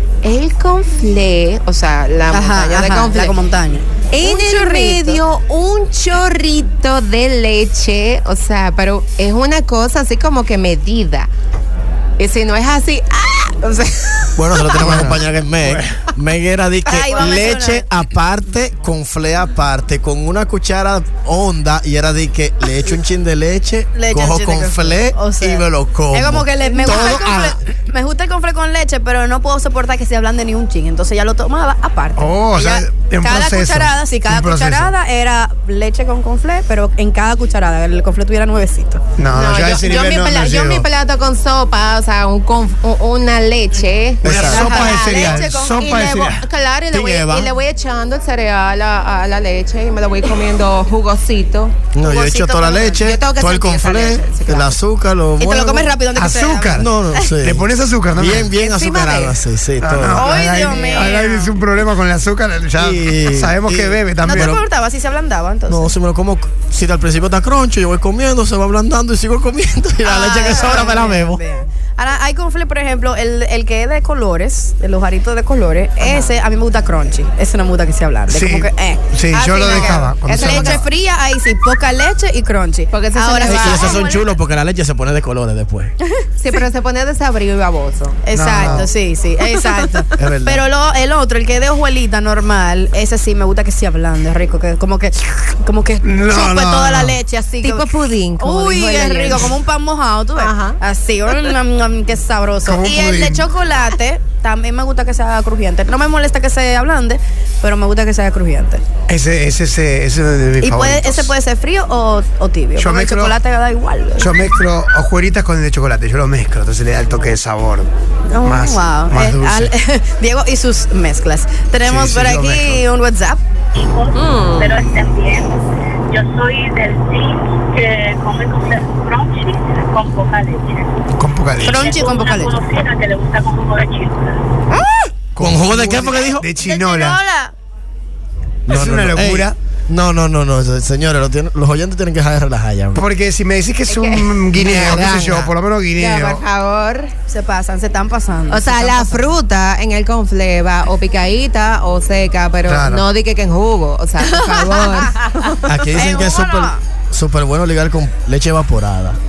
el conflé, o sea, la Ajá, montaña de ajá, conflé. la montaña. En Un el chorrito. medio, un chorrito de leche. O sea, pero es una cosa así como que medida. Y si no es así, ¡ah! O sea, Bueno, se lo tenemos que acompañar en Meg. Meg era de que Ay, va a leche mencionar. aparte, con fle aparte, con una cuchara honda y era de que le echo un chin de leche, Leche, cojo chile con con- fle o sea, y me lo como. Es como que le- me, gusta el Todo a- confle, me gusta el confle con leche, pero no puedo soportar que se ablande ni un chin. Entonces ya lo tomaba aparte. Oh, o Ella- sea, es un cada proceso, cucharada, sí, cada un proceso. cucharada era leche con confle, pero en cada cucharada el confle tuviera nuevecito. No, no, no, yo, a yo, ese yo nivel mi no- no pla- yo mi llego. plato con sopa, o sea, un conf- u- una leche. Una Exacto. sopa de Ajá, cereal, leche con- Y sopa de le voy- cereal. claro, y le, Te voy, lleva. y le voy echando el cereal a, a la leche y me lo voy comiendo jugosito. No, yo echo jugosito toda la con- leche, yo tengo que todo el sentir esa conflé, leche, sí, el claro. azúcar, lo Y te lo bueno. comes rápido donde que sea. Azúcar. No, no, sí. Le pones azúcar, ¿no? Bien, bien Encima de- azucarado, sí, sí, Ah, todo. no, Ay, ahí- Dios mío. ahí David hizo un problema con el azúcar. Ya Y- sabemos y- que bebe No te también. importaba si se ablandaba entonces. No, si me lo como, si al principio está croncho, yo voy comiendo, se va ablandando y sigo comiendo y la leche Ah, que sobra me la bebo. Vean. Ah, Ahora, hay confle, por ejemplo, el, el que es de colores, de los jaritos de colores, ese a mí me gusta crunchy. Ese no me gusta que se ablande. Sí. Como que, eh. Sí, Así yo lo me dejaba quedo. cuando Es se leche ablandaba. fría, ahí sí, poca leche y crunchy. Porque ese se Ahora le sí. va- Y Ah, esos son bueno. chulos porque la leche se pone de colores después. Sí, pero se pone desabrido y baboso. Exacto, No. sí, sí, exacto. Es verdad. Pero lo- el otro, el que es de hojuelita normal, ese sí me gusta que se ablande, rico, que como que como que No, chupe no, toda la no. leche así. Tipo como- pudín, como Uy, dijo él qué ayer. rico, como un pan mojado, tú ves. Ajá. Así, mm, mm, mm, qué sabroso. Como un Y el de pudín. chocolate también me gusta que sea crujiente. No me molesta que se ablande, pero me gusta que sea crujiente. Ese, ese, ese, ese es de mis Y puede, favoritos. ese puede ser frío o, o tibio. Yo porque el mezclo- chocolate da igual. Yo mezclo hojuelitas con el de chocolate, yo lo mezclo, entonces le da el toque de sabor. Oh, más, wow. más Eh, dulce. al- Diego y sus mezclas. Tenemos Sí, sí, por yo aquí mezclo. un WhatsApp. Mm. pero estén bien. Yo soy del team que come con crunchy con poca leche. Con poca leche. Crunchy con Tengo poca una leche. conocida que le gusta con jugo de chifla. ¿Con jugo de qué fue que dijo? De chinola. No, es no, una no. locura. Ey, no, no, no, no, se- señores, lo tienen- los oyentes tienen que dejar de relajar ya. Porque si me decís que es un guineo, qué sé yo, naranja. por lo menos Ya, guineo. por favor. Se pasan, se están pasando. O sea, la fruta en el confle va o picadita o seca, pero Claro. no di que, que en jugo. O sea, por favor. Aquí dicen Ey, que es súper vámonos. súper bueno ligar con leche evaporada.